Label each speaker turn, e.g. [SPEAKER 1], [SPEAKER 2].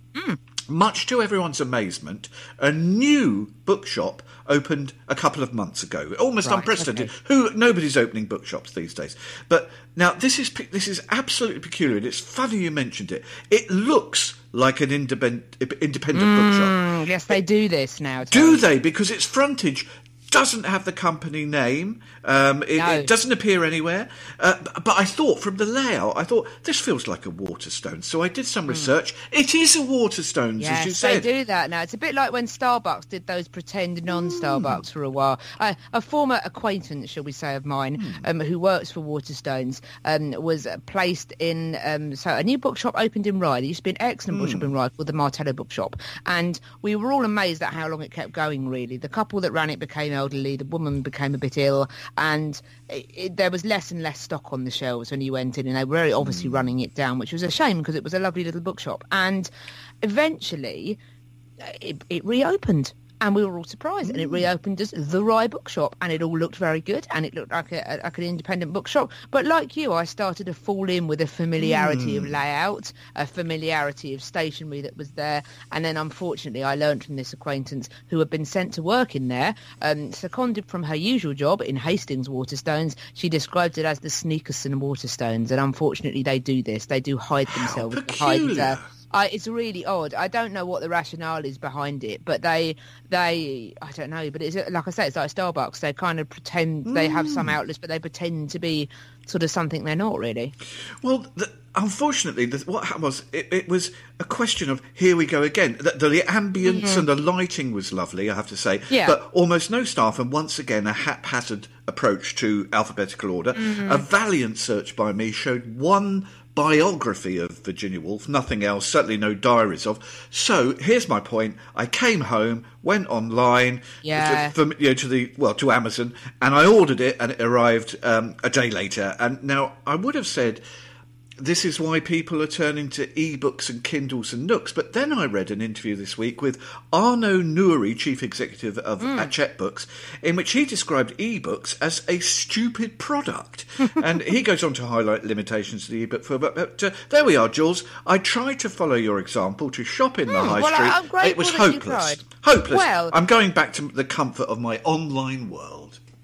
[SPEAKER 1] Mm.
[SPEAKER 2] much to everyone's amazement, a new bookshop opened a couple of months ago. Almost
[SPEAKER 1] Right,
[SPEAKER 2] unprecedented.
[SPEAKER 1] okay.
[SPEAKER 2] Who nobody's opening bookshops these days. But now this is this is absolutely peculiar. and It's funny you mentioned it. It looks like an independent independent bookshop.
[SPEAKER 1] Mm, yes, they do this now.
[SPEAKER 2] Do they? Because its frontage doesn't have the company name. Um, it,
[SPEAKER 1] No.
[SPEAKER 2] it doesn't appear anywhere. Uh, but I thought from the layout, I thought this feels like a Waterstone. So I did some research. It is a Waterstones, as you
[SPEAKER 1] Hmm. Yes, they do that now. It's a bit like when Starbucks did those pretend non-Starbucks for a while. Uh, a former acquaintance, shall we say, of mine,
[SPEAKER 2] Hmm.
[SPEAKER 1] um, who works for Waterstones, um, was placed in. Um, so a new bookshop opened in Rye. There used to be an excellent bookshop
[SPEAKER 2] Hmm.
[SPEAKER 1] in Rye called the Martello Bookshop, and we were all amazed at how long it kept going. Really, the couple that ran it became elderly. The woman became a bit ill, and it, it, there was less and less stock on the shelves when you went in, and they were very obviously hmm. running it down, which was a shame because it was a lovely little bookshop. And eventually, it, it reopened and we were all surprised. And it reopened as the Rye Bookshop, and it all looked very good, and it looked like a, like an independent bookshop. But like you, I started to fall in with a familiarity of layout, a familiarity of stationery that was there, and then unfortunately, I learned from this acquaintance who had been sent to work in there, um, seconded from her usual job in Hastings Waterstones. She described it as the Sneakerson Waterstones, and unfortunately, they do this. They do hide themselves behind.
[SPEAKER 2] peculiar.
[SPEAKER 1] Uh, I, it's really odd. I don't know what the rationale is behind it, but they, they, I don't know. But it's like I say, it's like Starbucks. They kind of pretend they have some outlets, but they pretend to be sort of something they're not really.
[SPEAKER 2] Well, the, unfortunately, the, what happened was it, it was a question of here we go again. The, the, the ambience and the lighting was lovely, I have to say,
[SPEAKER 1] Mm-hmm. Yeah.
[SPEAKER 2] but almost no staff, and once again a haphazard approach to alphabetical order.
[SPEAKER 1] Mm-hmm.
[SPEAKER 2] A valiant search by me showed one biography of Virginia Woolf, nothing else, certainly no diaries of. So here's my point: I came home, went online,
[SPEAKER 1] Yeah.
[SPEAKER 2] to, you know, to the well to Amazon, and I ordered it, and it arrived um, a day later. And now I would have said this is why people are turning to ebooks and Kindles and Nooks. But then I read an interview this week with Arnaud Nourry, chief executive of Hachette Books, in which he described ebooks as a stupid product. and he goes on to highlight limitations of the ebook for. But, but uh, there we are, Jules. I tried to follow your example to shop in the high
[SPEAKER 1] well,
[SPEAKER 2] street. It was hopeless. Hopeless.
[SPEAKER 1] Well-
[SPEAKER 2] I'm going back to the comfort of my online world.